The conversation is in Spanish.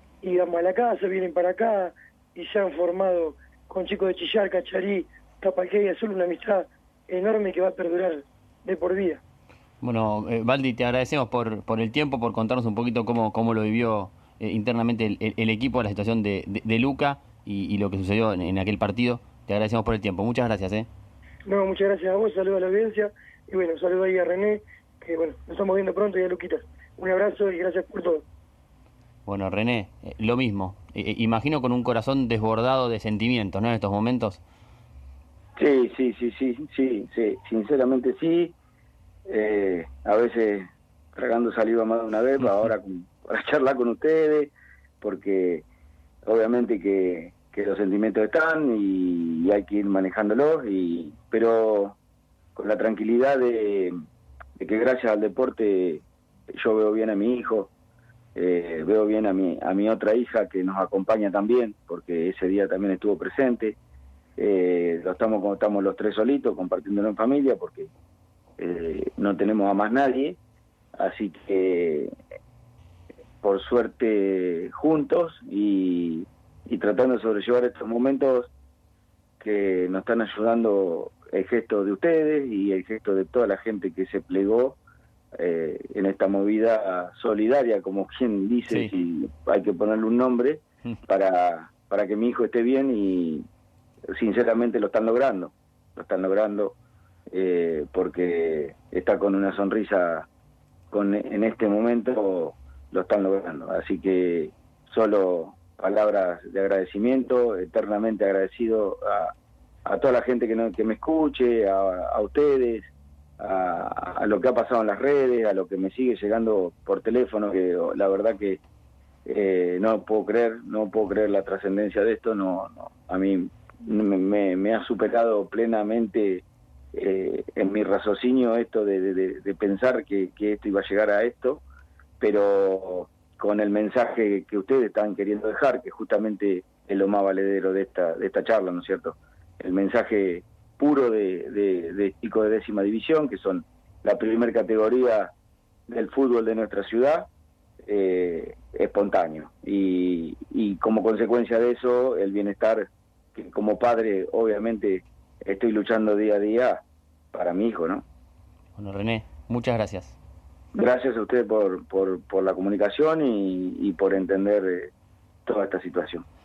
y vamos a la casa, vienen para acá y se han formado con chicos de Chillar, Cacharí, Tapalqué y Azul una amistad enorme que va a perdurar de por vida. Bueno, eh, Valdi, te agradecemos por, por el tiempo, por contarnos un poquito cómo, cómo lo vivió eh, internamente el, el, equipo, la situación de, de, Luca y, lo que sucedió en, aquel partido. Te agradecemos por el tiempo. Muchas gracias. ¿eh? No, muchas gracias a vos, saludo a la audiencia y bueno, saludo ahí a René, que bueno, nos estamos viendo pronto y a Luquita. Un abrazo y gracias por todo. Bueno, René, eh, lo mismo. imagino con un corazón desbordado de sentimientos, ¿no? En estos momentos. Sí, sí, sí, sí, sí, sí. Sinceramente sí. Eh, a veces tragando saliva más de una vez, ahora para charlar con ustedes, porque obviamente que, los sentimientos están y, hay que ir manejándolos, y, pero con la tranquilidad de, que gracias al deporte yo veo bien a mi hijo, eh, veo bien a mi, a mi otra hija que nos acompaña también, porque ese día también estuvo presente. Eh, lo estamos como estamos los tres solitos, compartiéndolo en familia, porque eh, no tenemos a más nadie. Así que, por suerte, juntos y, tratando de sobrellevar estos momentos que nos están ayudando el gesto de ustedes y el gesto de toda la gente que se plegó eh, en esta movida solidaria, como quien dice, si hay que ponerle un nombre, mm. para, para que mi hijo esté bien y sinceramente lo están logrando, lo están logrando eh, porque está con una sonrisa con, en este momento lo están logrando. Así que solo palabras de agradecimiento, eternamente agradecido a, a toda la gente que, que me escuche, a, ustedes, a, lo que ha pasado en las redes, a lo que me sigue llegando por teléfono, que la verdad que eh, no puedo creer, no puedo creer la trascendencia de esto, no, no a mí me, me, ha superado plenamente eh, en mi raciocinio esto de, pensar que, esto iba a llegar a esto, pero con el mensaje que ustedes están queriendo dejar, que justamente es lo más valedero de esta, de esta charla, ¿no es cierto? El mensaje puro de, de, chicos de décima división, que son la primera categoría del fútbol de nuestra ciudad, eh, espontáneo. Y, y como consecuencia de eso, el bienestar que como padre obviamente estoy luchando día a día para mi hijo, ¿no? Bueno, René, muchas gracias. Gracias a usted por, por, por la comunicación y, por entender eh, toda esta situación.